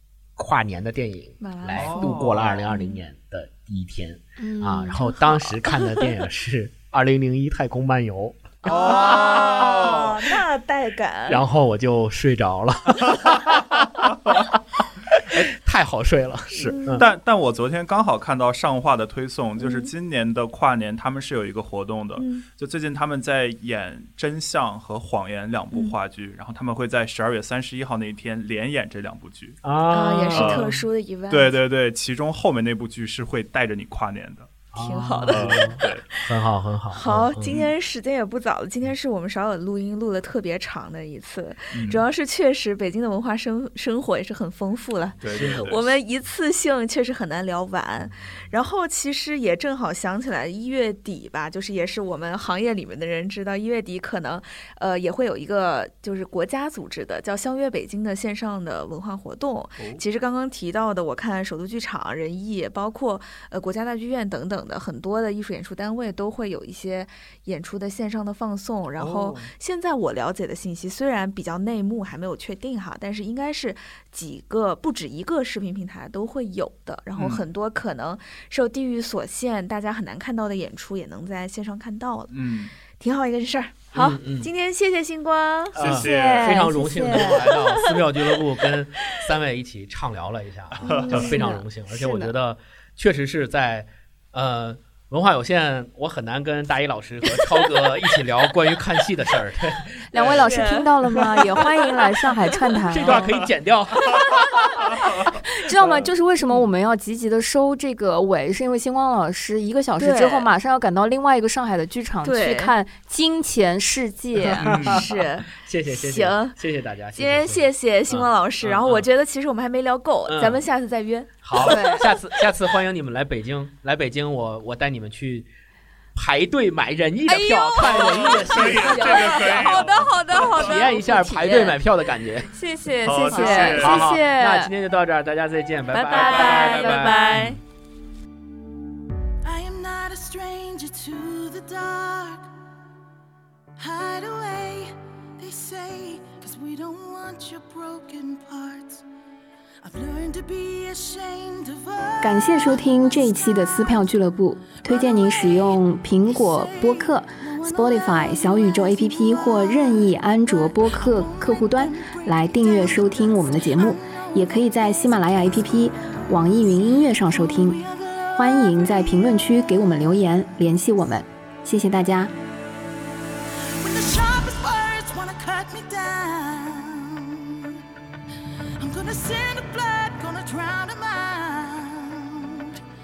跨年的电影，来度过了二零二零年的第一天、嗯啊。然后当时看的电影是《二零零一太空漫游》。哦，那带感。然后我就睡着了，太好睡了，是，嗯。但但我昨天刚好看到上画的推送，就是今年的跨年他们是有一个活动的，嗯。就最近他们在演《真相》和《谎言》两部话剧，然后他们会在十二月三十一号那一天连演这两部剧。啊，也是啊特殊的一位，对，对对，其中后面那部剧是会带着你跨年的。挺好的。很好，很好。好，嗯今天时间也不早了，今天是我们少有录音录的特别长的一次，嗯主要是确实北京的文化生生活也是很丰富了。对我们一次性确实很难聊完，然后其实也正好想起来一月底吧，就是也是我们行业里面的人知道，一月底可能呃也会有一个就是国家组织的叫“相约北京”的线上的文化活动。其实刚刚提到的，我看首都剧场、人艺，包括呃国家大剧院等等的很多的艺术演出单位都会有一些演出的线上的放送。然后哦现在我了解的信息虽然比较内幕，还没有确定哈，但是应该是几个不止一个视频平台都会有的。然后嗯很多可能受地域所限，大家很难看到的演出，也能在线上看到了，嗯，挺好一个事儿。好，嗯嗯今天谢谢星光。谢呃谢非常荣幸来到寺庙俱乐部，跟三位一起畅聊了一下就非常荣幸。而且我觉得，确实是在呃文化有限，我很难跟大一老师和超哥一起聊关于看戏的事儿。两位老师听到了吗？也欢迎来上海 串台、这段可以剪掉。知道吗？就是为什么我们要积极的收这个尾，是因为星光老师一个小时之后马上要赶到另外一个上海的剧场去看《金钱世界 》。嗯是，谢谢谢谢，行谢谢大家。今天谢谢谢星光老师。嗯然后我觉得其实我们还没聊够，嗯咱们下次再约。好对，下次下次欢迎你们来北京，来北京我我带你们去排队买仁义的票，看仁义的，戏，这个可以。好的，好的，好的，体验一下排队买票的感觉。谢谢谢谢谢谢那今天就到这儿，大家再见，拜拜拜拜拜拜。I am not a stranger to the dark. Hide away, they say, cause we don't want your broken parts. 感谢收听这一期的撕票俱乐部，推荐您使用苹果播客、Spotify、小宇宙 APP 或任意安卓播客客户端来订阅收听我们的节目，也可以在喜马拉雅 APP、网易云音乐上收听。欢迎在评论区给我们留言，联系我们，谢谢大家。